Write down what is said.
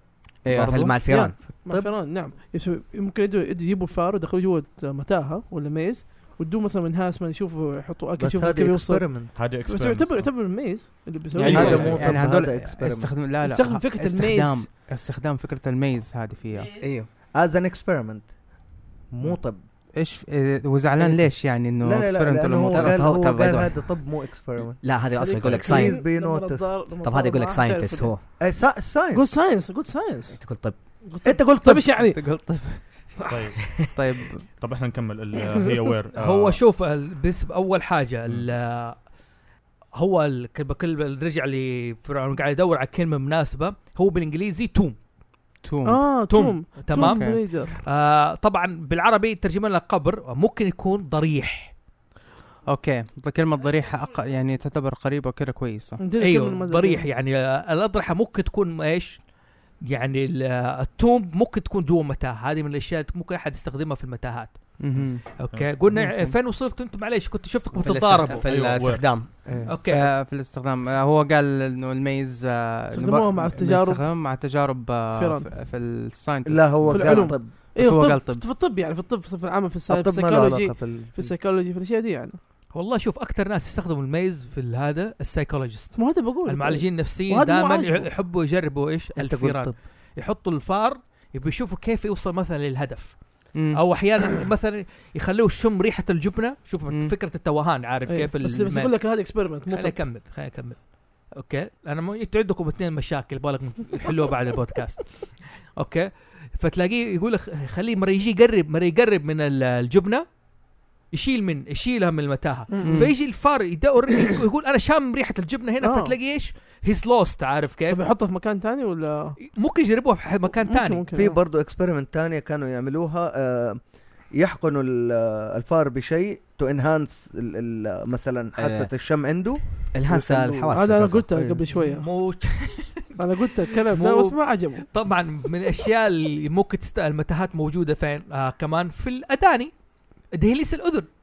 ايوه في برضو. مع الفيران مع طب. فيران نعم يس- ممكن يدوا- يدوا- يجيبوا فار ويدخلوه جوه متاهه ولا ميز وتدوم مثلا انهاسمنت يشوفوا يحطوا اكل بس يشوفوا هذا كيف يوصل اكسبيرمنت هذا بس يعتبر experiment. يعتبر الميز اللي بيسويه يعني هذا هذا مو مو يعني طب، هذول هذا experiment. استخدم لا لا استخدم فكرة استخدام الميز. استخدام فكرة الميز هذه فيها إيه. ايوه از ان اكسبيرمنت مو طب ايش إيه، وزعلان ليش يعني لا انه لا لا experiment ولا لانه مو هو طب، طب؟ قال طب، هو طب، قال طب. هذا طب مو اكسبيرمنت لا هذا اصلا يقول لك Please ساينس be noticed. طب هذا يقول لك ساينتست هو طيب، اي ساينس قول ساينس قول ساينس تقول طب انت قلت طب ايش يعني؟ أنت قلت طيب طيب طيب طب احنا نكمل ال- هي آه، وير هو شوف ال- بس اول حاجه ال- هو ال- كل بكل رجع لفرعون قاعد يدور على كلمه مناسبه هو بالانجليزي توم توم اه توم توم. تمام أوكي. بريدر آه طبعا بالعربي ترجمه لها قبر ممكن يكون ضريح اوكي كلمة ضريحة أق... يعني تعتبر قريبة كده كويسة ايوه ضريح يعني آه الاضرحه ممكن تكون ايش يعني ال- آه، التوم ممكن تكون جوا متاهه هذه من الاشياء اللي ممكن احد يستخدمها في المتاهات مهم. اوكي قلنا ممكن. فين وصلت انت معليش كنت شفتك في بتتضاربوا الاستخ- في أيوة. الاستخدام إيه. أوكي. ف- في الاستخدام آه، هو قال انه الميز آه، إنه استخدموها ب- مع التجارب. استخدموها مع تجارب فيران. في الساينس لا هو في قال العلوم. طب ايوه هو في قال الطب طب. في الطب يعني في الطب في العام في الساينس في الطب ما له السيكولوجي علاقه في ال- في السيكولوجي في الاشياء دي يعني والله شوف اكثر ناس يستخدموا الميز في ال- هذا السايكولوجيست ما هو هذا بقول المعالجين النفسيين طيب. وهذا مو دائما عاجبه. يحبوا يجربوا ايش انت قلت الفيران طب يحطوا الفار يبي يشوفوا كيف يوصل مثلا للهدف مم. او احيانا مثلا يخلوه يشم ريحه الجبنه شوف مم. فكره التوهان عارف أيوة. كيف يعني بس الم- بس اقول لك هذا اكسبيرمنت مو خليني طب. اكمل خليني اكمل اوكي انا مو انتوا عندكم اثنين مشاكل بالك تحلوها بعد البودكاست اوكي فتلاقيه يقول لك خليه مرة يجي يقرب مرة يقرب من ال- الجبنه يشيل من يشيلها من المتاهه مم. فيجي الفار يدور يقول انا شام ريحه الجبنه هنا آه. فتلاقي ايش هيز لوست عارف كيف طب يحطه في مكان ثاني ولا ممكن يجربوها في مكان ثاني ممكن في في برضه اكسبيرمنت تانية كانوا يعملوها آه، يحقنوا ال- آه، الفار بشيء تو انهانس إيه. مثلا حاسه الشم عنده الهاس يخلوه- الحواس هذا انا الحواس. قلتها أيوة. قبل شويه مو انا قلت الكلام ده مو- بس ما عجبه طبعا من الاشياء اللي ممكن تستاهل متاهات موجوده فين آه كمان في الاداني دهليس الاذن